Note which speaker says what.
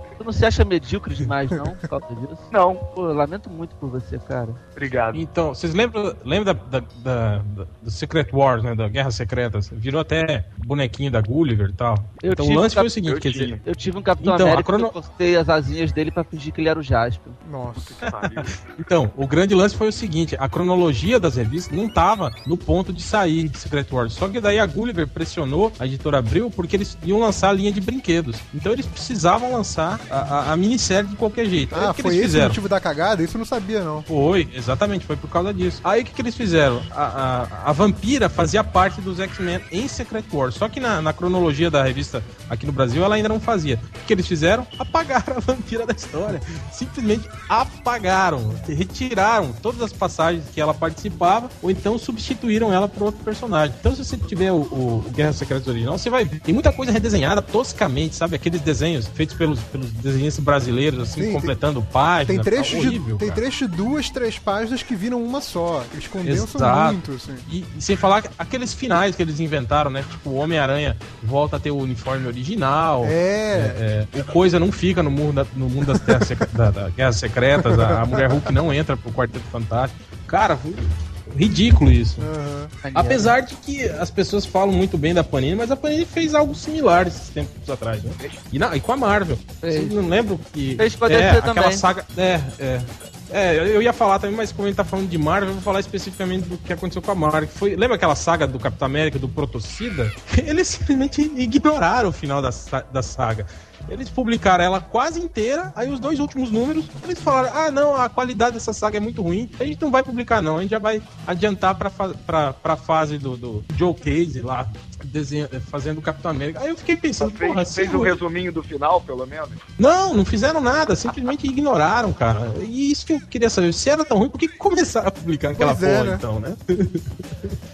Speaker 1: Tu não se acha medíocre demais, não? Por causa disso?
Speaker 2: Não,
Speaker 1: Pô, eu lamento muito por você, cara.
Speaker 2: obrigado.
Speaker 3: Então, vocês lembram, lembram da, da- da- da- do Secret Wars, né? Da Guerra Secreta? Virou até bonequinho da Gulliver e tal.
Speaker 1: Eu
Speaker 3: então o
Speaker 1: tive
Speaker 3: lance
Speaker 1: cap-
Speaker 3: foi o seguinte,
Speaker 2: eu
Speaker 3: quer
Speaker 2: tive.
Speaker 3: dizer...
Speaker 1: Eu tive um Capitão
Speaker 3: Então, a
Speaker 1: América
Speaker 3: crono-
Speaker 1: que eu cortei as asinhas dele pra fingir que ele era o Jasper.
Speaker 4: Nossa.
Speaker 2: Que pariu.
Speaker 3: Então, o grande lance foi o seguinte, a cronologia das revistas não tava no ponto de sair de Secret Wars. Só que daí a Gulliver pressionou a editora Abril porque eles iam lançar a linha de brinquedos. Então eles precisavam lançar a, a- a minissérie de qualquer jeito. Aí
Speaker 4: Ah,
Speaker 3: o que
Speaker 4: foi
Speaker 3: eles
Speaker 4: esse o
Speaker 3: fizeram?
Speaker 4: motivo da cagada? Isso eu não sabia, não.
Speaker 3: Foi, exatamente, foi por causa disso. Aí o que, que eles fizeram? A, a, a vampira fazia parte dos X-Men em Secret Wars. Só que na, na cronologia da revista aqui no Brasil ela ainda não fazia. O que eles fizeram? Apagaram a vampira da história. Simplesmente apagaram. Retiraram todas as passagens que ela participava, ou então substituíram ela por outro personagem. Então, se você tiver o, o Guerra Secreta original, você vai ver. Tem muita coisa redesenhada toscamente, sabe? Aqueles desenhos feitos pelos, pelos desenhistas brasileiros, assim,
Speaker 4: Sim, tem-
Speaker 3: completando páginas.
Speaker 4: Tem
Speaker 3: tá
Speaker 4: trecho,
Speaker 3: horrível,
Speaker 4: de, tem
Speaker 3: cara.
Speaker 4: trecho de duas, três páginas que viram uma só. Eles condensam
Speaker 3: Exato.
Speaker 4: muito, assim.
Speaker 3: E, e sem falar aqueles finais que eles inventaram, né? Tipo, o Homem-Aranha volta a ter o uniforme original.
Speaker 4: É.
Speaker 3: É, o Coisa não fica no mundo, da- no mundo das terras sec- da, da Guerras Secretas. A, a Mulher Hulk não entra pro Quarteto Fantástico. Cara, foi ridículo isso.
Speaker 4: Aham.
Speaker 3: Apesar de que as pessoas falam muito bem da Panini, mas a Panini fez algo similar esses tempos atrás, né? E, na- e com a Marvel.
Speaker 1: Fez.
Speaker 3: Vocês não lembram que.
Speaker 1: Fez com a
Speaker 3: é,
Speaker 1: DC
Speaker 3: aquela
Speaker 1: também.
Speaker 3: saga. É, é. É, eu ia falar também, mas como ele tá falando de Marvel, eu vou falar especificamente do que aconteceu com a Marvel. que Foi, lembra aquela saga do Capitão América, do Protocida? Eles simplesmente ignoraram o final da, sa- da saga. Eles publicaram ela quase inteira, aí os dois últimos números, eles falaram, ah não, a qualidade dessa saga é muito ruim, a gente não vai publicar não, a gente já vai adiantar pra, fa pra, pra fase do, do Joe Casey lá, desenha- fazendo o Capitão América. Aí eu fiquei pensando,
Speaker 2: Fez,
Speaker 3: porra,
Speaker 2: fez
Speaker 3: se é
Speaker 2: um
Speaker 3: o-
Speaker 2: resuminho do final, pelo menos.
Speaker 3: não, não fizeram nada, simplesmente ignoraram, cara. E isso que eu queria saber, se era tão ruim, por que começaram a publicar aquela
Speaker 4: Pois é,
Speaker 3: porra
Speaker 4: né?
Speaker 3: então, né?